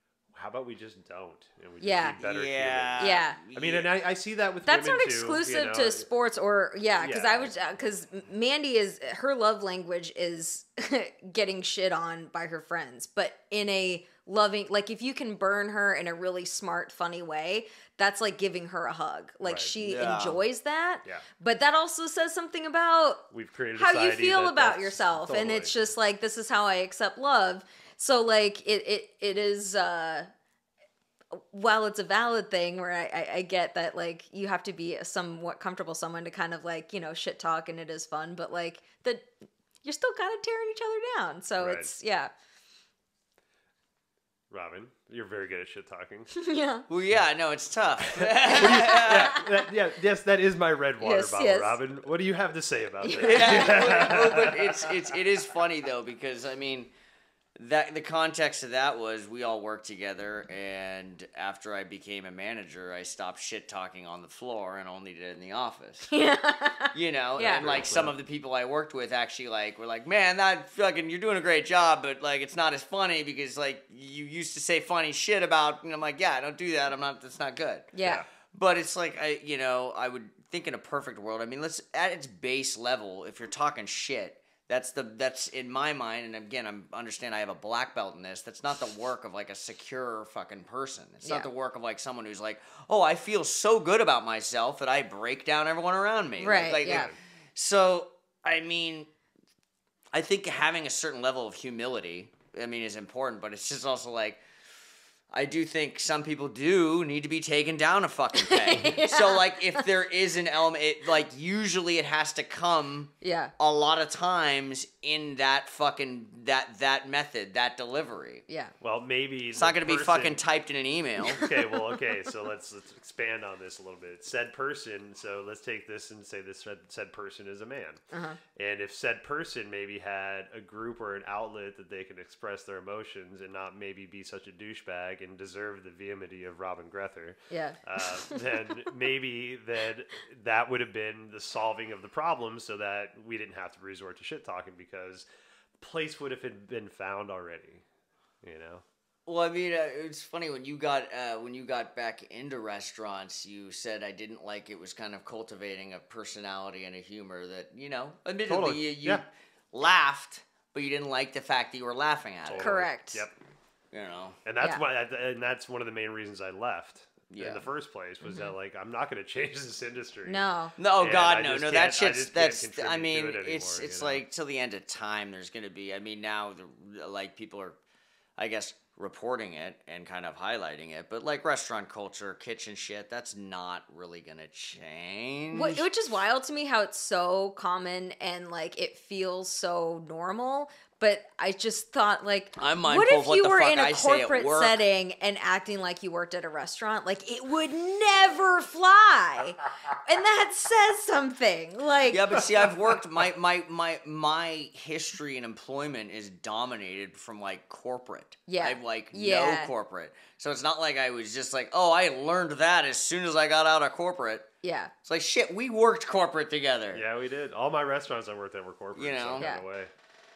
how about we just don't and we just Yeah. be better yeah. humans? Yeah. I mean, and I, I see that with that's women not too, you exclusive know. to sports or yeah because i Yeah. was because uh, mandy is her love language is getting shit on by her friends but in a loving like if you can burn her in a really smart funny way that's like giving her a hug like Right. she Yeah. enjoys that Yeah. but that also says something about We've created how you feel about yourself and it's just like this is how i accept love so like it it, it is uh while it's a valid thing where I, I, I get that like you have to be somewhat comfortable someone to kind of like you know shit talk and it is fun but like that you're still kind of tearing each other down so Right. it's yeah Robin, you're very good at shit talking. yeah Well, yeah, no, it's tough. yeah, that, yeah, yes, that is my red water Yes, bottle, yes. Robin. What do you have to say about that? yeah, well, well, but it's it's it is funny though because I mean that the context of that was we all worked together and after I became a manager I stopped shit talking on the floor and only did it in the office. yeah You know, Yeah. and like some of the people I worked with actually like were like, "Man, that fucking you're doing a great job, but like it's not as funny because like you used to say funny shit about." And I'm like, "Yeah, I don't do that. I'm not. That's not good." yeah But it's like I, you know, I would think in a perfect world. I mean, let's at its base level, if you're talking shit, that's the that's in my mind. And again, I'm understand I have a black belt in this. That's not the work of like a secure fucking person. It's not the work of like someone who's like, oh, I feel so good about myself that I break down everyone around me. Right, Like, yeah. so I mean, I think having a certain level of humility, I mean, is important. But it's just also like. I do think some people do need to be taken down a fucking peg. So like if there is an element it like usually it has to come yeah a lot of times in that fucking that that method, that delivery. yeah Well, maybe It's not going to be fucking typed in an email. okay, well, okay. So let's let's expand on this a little bit. Said person. So let's take this and say this said, said person is a man. uh-huh And if said person maybe had a group or an outlet that they can express their emotions and not maybe be such a douchebag and deserve the vehemency of Robin Grether, yeah uh, then maybe then that would have been the solving of the problem so that we didn't have to resort to shit talking because the place would have had been found already. You know? Well, I mean, uh, it's funny when you got uh, when you got back into restaurants. You said I didn't like it was kind of cultivating a personality and a humor that you know. Admittedly, Totally, you, you yeah. laughed, but you didn't like the fact that you were laughing at it. Correct. Yep. You know. And that's Yeah. why, and that's one of the main reasons I left Yeah. in the first place was that like I'm not going to change this industry. Mm-hmm. no No, And God, no, no. That I shit's just can't that's. I mean, it it's anymore, it's you know? like till the end of time. There's gonna be. I mean, now the like people are, I guess, reporting it and kind of highlighting it. But like restaurant culture, kitchen shit, that's not really gonna change. What, which is wild to me how it's so common and like it feels so normal. But I just thought like, I'm what if of what you the were in a I corporate setting and acting like you worked at a restaurant? Like it would never fly, and that says something. Like yeah, but see, I've worked my my my my history and employment is dominated from like corporate. Yeah. I've like Yeah. no corporate, so it's not like I was just like, oh, I learned that as soon as I got out of corporate. yeah, It's like shit, we worked corporate together. Yeah, we did. All my restaurants I worked at were corporate. You You know? know, Yeah.